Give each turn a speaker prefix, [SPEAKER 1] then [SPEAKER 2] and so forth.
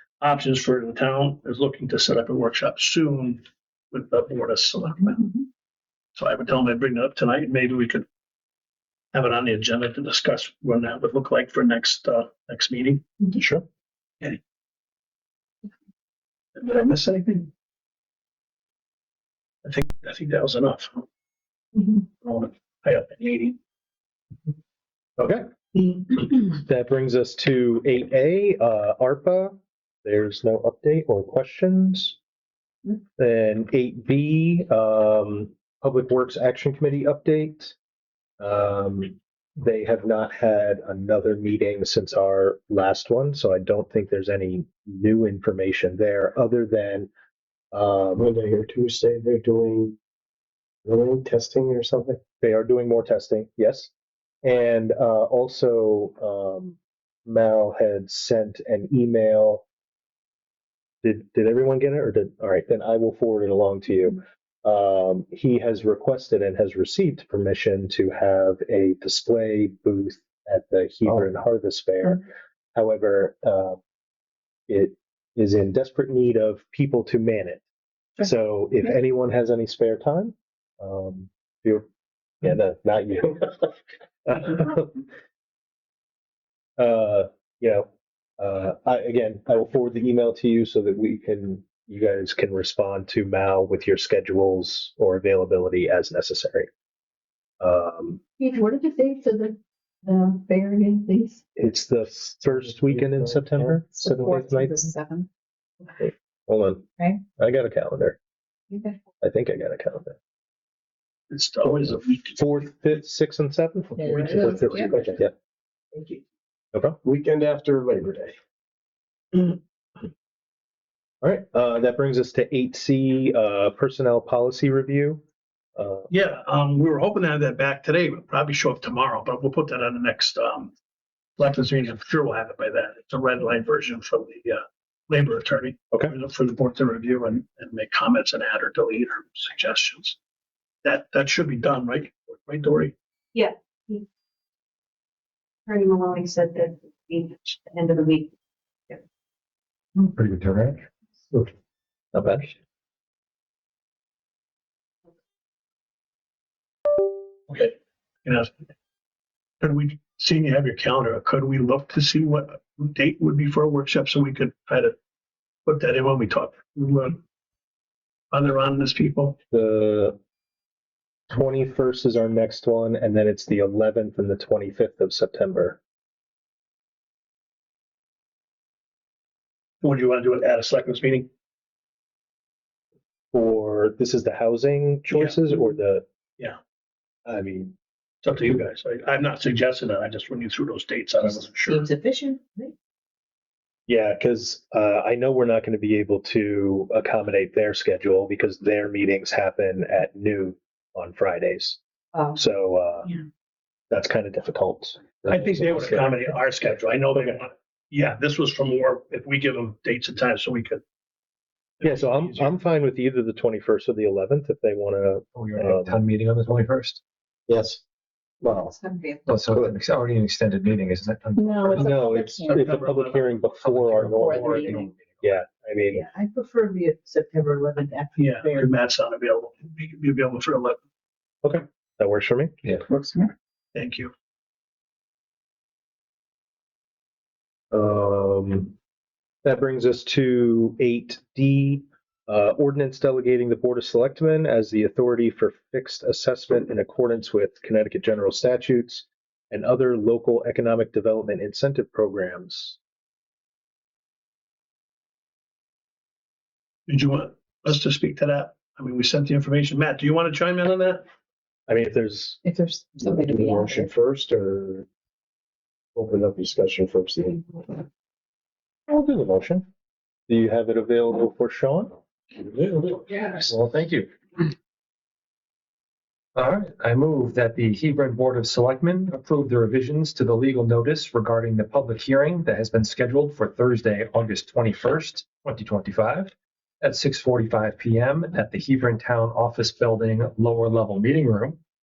[SPEAKER 1] options for the town is looking to set up a workshop soon with the Board of Selectmen.
[SPEAKER 2] Mm-hmm.
[SPEAKER 1] So I would tell them I'd bring it up tonight. Maybe we could have it on the agenda to discuss what that would look like for next, uh, next meeting. Sure. Okay. Did I miss anything? I think, I think that was enough.
[SPEAKER 2] Mm-hmm.
[SPEAKER 1] Um, I have an eighty.
[SPEAKER 3] Okay, that brings us to eight A, uh, ARPA. There's no update or questions. Then eight B, um, Public Works Action Committee update. Um, they have not had another meeting since our last one, so I don't think there's any new information there other than, um,
[SPEAKER 4] Monday or Tuesday, they're doing running testing or something.
[SPEAKER 3] they are doing more testing, yes. And uh, also, um, Mal had sent an email. Did did everyone get it, or did all right? Then I will forward it along to you. Um, he has requested and has received permission to have a display booth at the Hebron Harvest Fair. However, uh, it is in desperate need of people to man it.
[SPEAKER 1] Sure.
[SPEAKER 3] So, if
[SPEAKER 1] Yeah.
[SPEAKER 3] anyone has any spare time, um, you yeah, no, not you. uh, you know, uh, I, again, I will forward the email to you so that we can, you guys can respond to Mal with your schedules or availability as necessary. Um,
[SPEAKER 2] Pete, what are the dates of the, the fair again, please?
[SPEAKER 3] it's the first weekend in September, seventh, eighth, ninth.
[SPEAKER 2] seventh.
[SPEAKER 3] Hold
[SPEAKER 2] Okay.
[SPEAKER 3] on, I got a calendar.
[SPEAKER 2] Okay.
[SPEAKER 3] I think I got a calendar.
[SPEAKER 1] It's always a week.
[SPEAKER 3] Fourth, fifth, sixth, and seventh.
[SPEAKER 2] There it
[SPEAKER 3] Fourth,
[SPEAKER 2] is,
[SPEAKER 3] fifth,
[SPEAKER 2] yeah.
[SPEAKER 3] okay, yeah, no problem.
[SPEAKER 4] Weekend after Labor Day.
[SPEAKER 3] All right, uh, that brings us to eight C, uh, personnel policy review. Uh,
[SPEAKER 1] Yeah, um, we were hoping to have that back today, but probably show up tomorrow, but we'll put that on the next, um, selectmen's meeting. I'm sure we'll have it by then. It's a red line version from the, uh, labor attorney.
[SPEAKER 3] Okay.
[SPEAKER 1] For the board to review and, and make comments and add or delete or suggestions. That, that should be done, right? Right, Dory?
[SPEAKER 2] Attorney Maloney said that the end of the week.
[SPEAKER 4] Pretty good turnout.
[SPEAKER 3] not bad.
[SPEAKER 1] Okay. You know, could we, seeing you have your calendar, could we look to see what date would be for a workshop so we could try to put that in when we talk? to, uh, Other on this people?
[SPEAKER 3] The twenty-first is our next one, and then it's the eleventh and the twenty-fifth of September.
[SPEAKER 1] Would you want to do it at a selectmen's meeting?
[SPEAKER 3] Or this is the housing choices or the?
[SPEAKER 1] Yeah.
[SPEAKER 3] I mean,
[SPEAKER 1] It's up to you guys. I, I'm not suggesting that. I just run you through those dates. I wasn't sure.
[SPEAKER 2] Seems efficient, right?
[SPEAKER 3] yeah, because, uh, I know we're not gonna be able to accommodate their schedule because their meetings happen at noon on Fridays.
[SPEAKER 2] Um,
[SPEAKER 3] So, uh,
[SPEAKER 2] Yeah.
[SPEAKER 3] that's kind of difficult.
[SPEAKER 1] I think they would accommodate our schedule. I know they're gonna, yeah, this was from more, if we give them dates and times so we could.
[SPEAKER 3] Yeah, so I'm I'm fine with either the 21st or the 11th if they want to.
[SPEAKER 5] We already have a town meeting on the twenty-first.
[SPEAKER 4] Yes. Well,
[SPEAKER 2] it's gonna be-
[SPEAKER 5] No, so it's already an extended meeting, isn't it?
[SPEAKER 2] No, it's. a
[SPEAKER 3] No,
[SPEAKER 2] public
[SPEAKER 3] it's
[SPEAKER 2] hearing.
[SPEAKER 3] it's a public hearing before our
[SPEAKER 2] Before the
[SPEAKER 3] normal.
[SPEAKER 2] meeting.
[SPEAKER 3] meeting. Yeah, I mean,
[SPEAKER 2] Yeah, I prefer the September eleventh after the
[SPEAKER 1] Yeah,
[SPEAKER 2] fair.
[SPEAKER 1] Matt's not available. Be, be available for eleven.
[SPEAKER 3] that works for me.
[SPEAKER 2] Works for me.
[SPEAKER 1] Thank you.
[SPEAKER 3] Um, that brings us to eight D, uh, ordinance delegating the Board of Selectmen as the authority for fixed assessment in accordance with Connecticut general statutes and other local economic development incentive programs.
[SPEAKER 1] Did you want us to speak to that? I mean, we sent the information. Matt, do you want to chime in on that?
[SPEAKER 3] I mean, if there's
[SPEAKER 2] If there's
[SPEAKER 4] do
[SPEAKER 2] something to
[SPEAKER 4] the
[SPEAKER 2] be
[SPEAKER 4] motion
[SPEAKER 2] added.
[SPEAKER 4] first or open up discussion first? then?
[SPEAKER 3] I'll do the motion. Do you have it available for Sean?
[SPEAKER 5] Yes. Well, thank you. All right, I move that the Hebron Board of Selectmen approve the revisions to the legal notice regarding the public hearing that has been scheduled for Thursday, August twenty-first, twenty twenty-five at six forty-five PM at the Hebron Town Office Building Lower Level Meeting Room